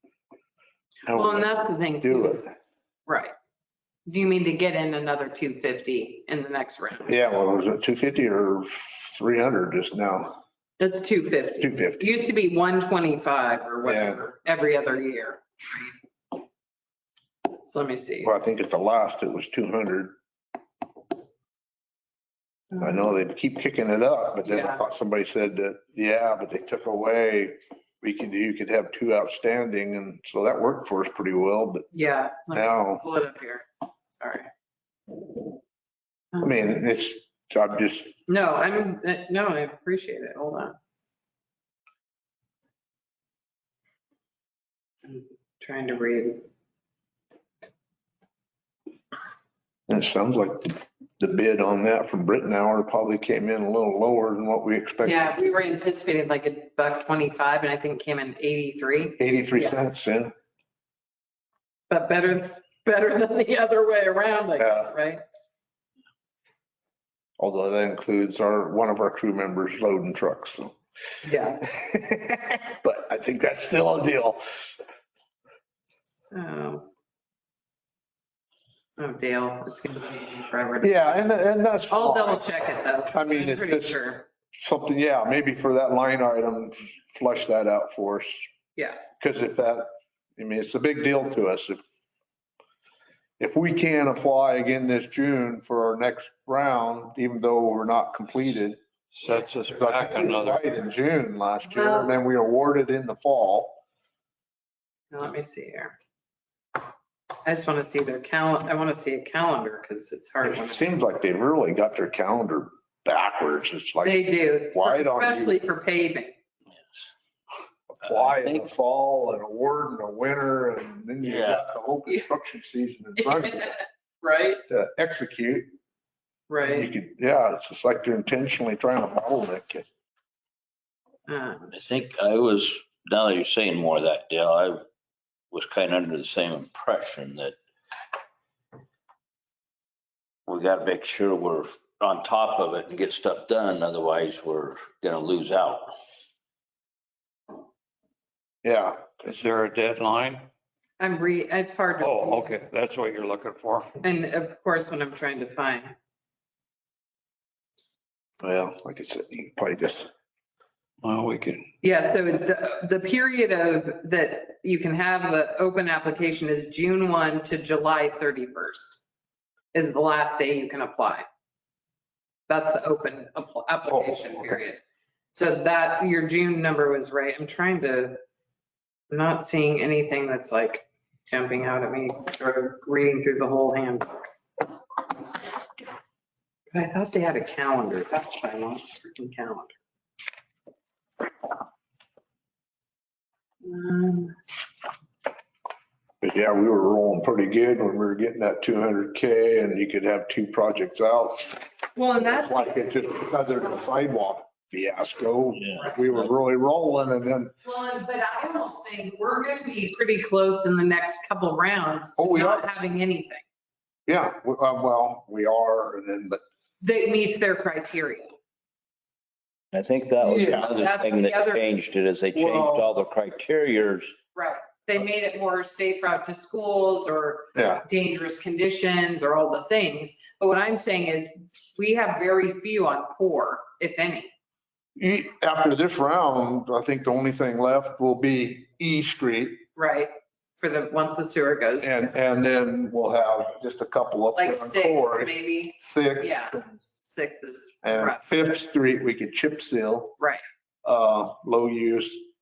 Well, how and we that's the thing do too, it. is- right. Do you mean to get in another 250 in the next round? Yeah, well, was it 250 or 300 just now? That's 250. 250. It used to be 125 or whatever, every other year. So let me see. Well, I think at the last it was 200. I know they keep kicking it up, but then I Yeah. thought somebody said that, yeah, but they took away, we could, you could have two outstanding. And so that worked for us pretty well, but Yeah. let me now, Pull it up here. Sorry. I mean, it's, I'm just, No, I'm, uh, no, I appreciate it. Hold on. I'm Trying to read. it sounds like the- the bid on that from Britain Hour probably came in a little lower than what we expected. Yeah, we were anticipating like a buck 25 and I think came in 83, 83 Yeah. cents in. but better, better than the other way around, I guess, right? Although that includes our, one of our crew members loading trucks, so. Yeah. But I think that's still a deal. So. Oh, Dale, it's going to be forever. to- Yeah, and, and that's. I'll fine. double check it though. I mean, I'm it's pretty just- sure. Something, yeah, maybe for that line item, flush that out for us. Yeah. Because if that, I mean, it's a big deal to us. If, if we can apply again this June for our next round, even though we're not completed. Sets us I back think we another. applied In June last year, Well- and then we awarded in the fall. Now, Let me see here. I just want to see their calendar. I want to see a calendar because it's hard. when It seems like they really got their calendar backwards. It's like They do, why don't you- especially for paving. apply in the fall and award in the winter and then you Yeah. got the whole construction season in front of you Right, to execute. You right. could, yeah, it's just like they're intentionally trying to bottleneck it. Uh, I think I was, now that you're saying more of that, Dale, I was kind of under the same impression that we got to make sure we're on top of it and get stuff done, otherwise we're going to lose out. Yeah. Is there a deadline? I'm re, it's hard to. Oh, okay, that's what you're looking for. And of course, when I'm trying to find, Well, like I said, you can probably just, Well, we can, yeah, so the, the period of, that you can have the open application is June 1 to July 31st is the last day you can apply. That's the open app- application Oh, okay. period. So that, your June number was right. I'm trying to, I'm not seeing anything that's like jumping out at me, sort of reading through the whole handbook. But I thought they had a calendar. That's why I want a freaking calendar. Um, but yeah, we were rolling pretty good when we were getting that 200K and you could have two projects out. Well, and that's, It's like it just, another sidewalk fiasco. Yeah. We were really rolling and then, well, and- but I almost think we're going to be pretty close in the next couple rounds. to Oh, we Not having anything yeah, we- uh, well, we are and then, but that meets their criteria. I think that was Yeah. another That's thing the that other- changed it, is they changed Well- all the criterias. Right. They made it more safe route to schools or yeah, dangerous conditions or all the things. But what I'm saying is we have very few on poor, if any. E- After this round, I think the only thing left will be E Street Right. For the, once the sewer goes, and, and then we'll have just a couple up there like on six, Corey. maybe, Sixth yeah. Six is and rough. Fifth Street, we could chip seal, Right, uh, low use.